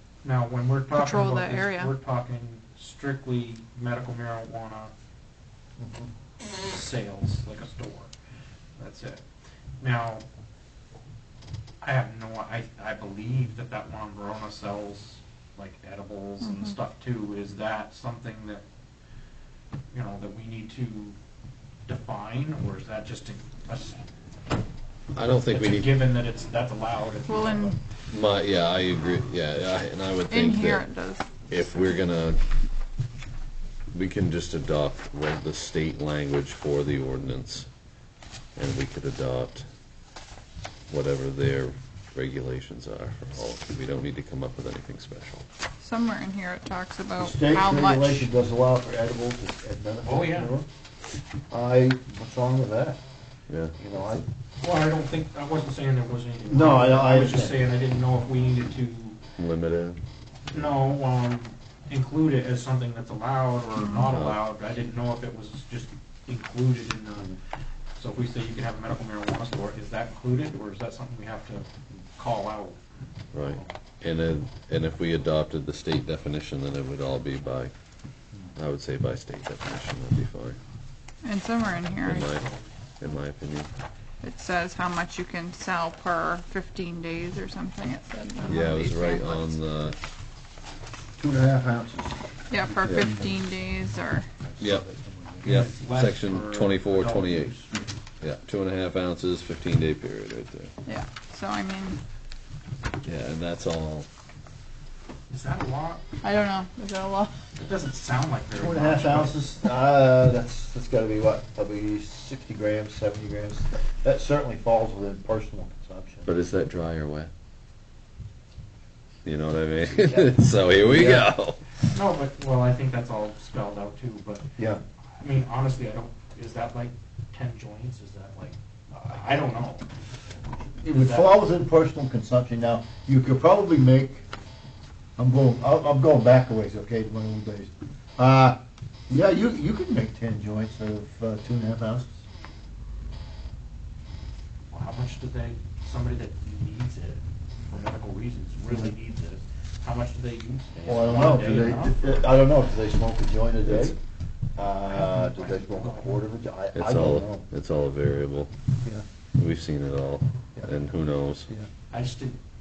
Now, when we're talking Patrol about that this, area. we're talking strictly medical marijuana sales, like a store. That's it. Now, I have no, I, I believe that that one in Verona sells like edibles and Mhm. stuff too. Is that something that, you know, that we need to define or is that just a, that's, I don't think that's we a need, given that it's, that's allowed? if you well, have a- in, my, yeah, I agree, yeah, I- and I would in think here that it does. if we're gonna, we can just adopt what the state language for the ordinance, and we could adopt whatever their regulations are for all, we don't need to come up with anything special. Somewhere in here it talks The about state how much, regulation does allow for edibles at- at benefit. Oh, yeah. you know? I, what's wrong with that? Yeah. You know, I, Well, I don't think, I wasn't saying there was anything. No, I- I was just saying, understand. I didn't know if we needed to, Limited, no, um, include it as something that's allowed or not Mm-hmm. allowed, but I didn't know if it was just included in the, so if we say you can have a medical marijuana store, is that included, or is that something we have to call out? right, and then, and if we adopted the state definition, then it would all be by, I would say by state definition, that'd be fine, and somewhere in here in my, in my opinion. it says how much you can sell per fifteen days or something, it said. in one of Yeah, it was these right pamphlets. on the, two and a half ounces. Yeah, per yeah. fifteen days or, yep, yep, Less section for twenty-four, adult twenty-eight. use. Yeah, two and a half ounces, fifteen day period right there. yeah, so I mean, Yeah, and that's all. Is that a lot? I don't know, is that a lot? It doesn't sound like very Two much. and a half but- ounces, uh, that's, that's gotta be what, probably sixty grams, seventy grams. That certainly falls within personal consumption. But is that dry or wet? You know what I mean? So here we Yeah. go. No, but, well, I think that's all spelled out too, but Yeah, I mean, honestly, I don't, is that like ten joints, is that like, I I don't know. it would That- fall within personal consumption. Now, you could probably make, I'm going, I'm I'm going back a ways, okay, to one of the days. Uh, yeah, you, you could make ten joints of uh, two and a half ounces. Well, How much do they, somebody that needs it for medical reasons, really needs it, how much do they use? Mm-hmm. Well, I don't know, One day do enough? they, I don't know, do they smoke a joint a day? It's- Uh, do they smoke a quarter of a joint? I It's don't all, know. it's all variable. Yeah. We've seen it all. Yeah. And who knows? Yeah. I just didn't,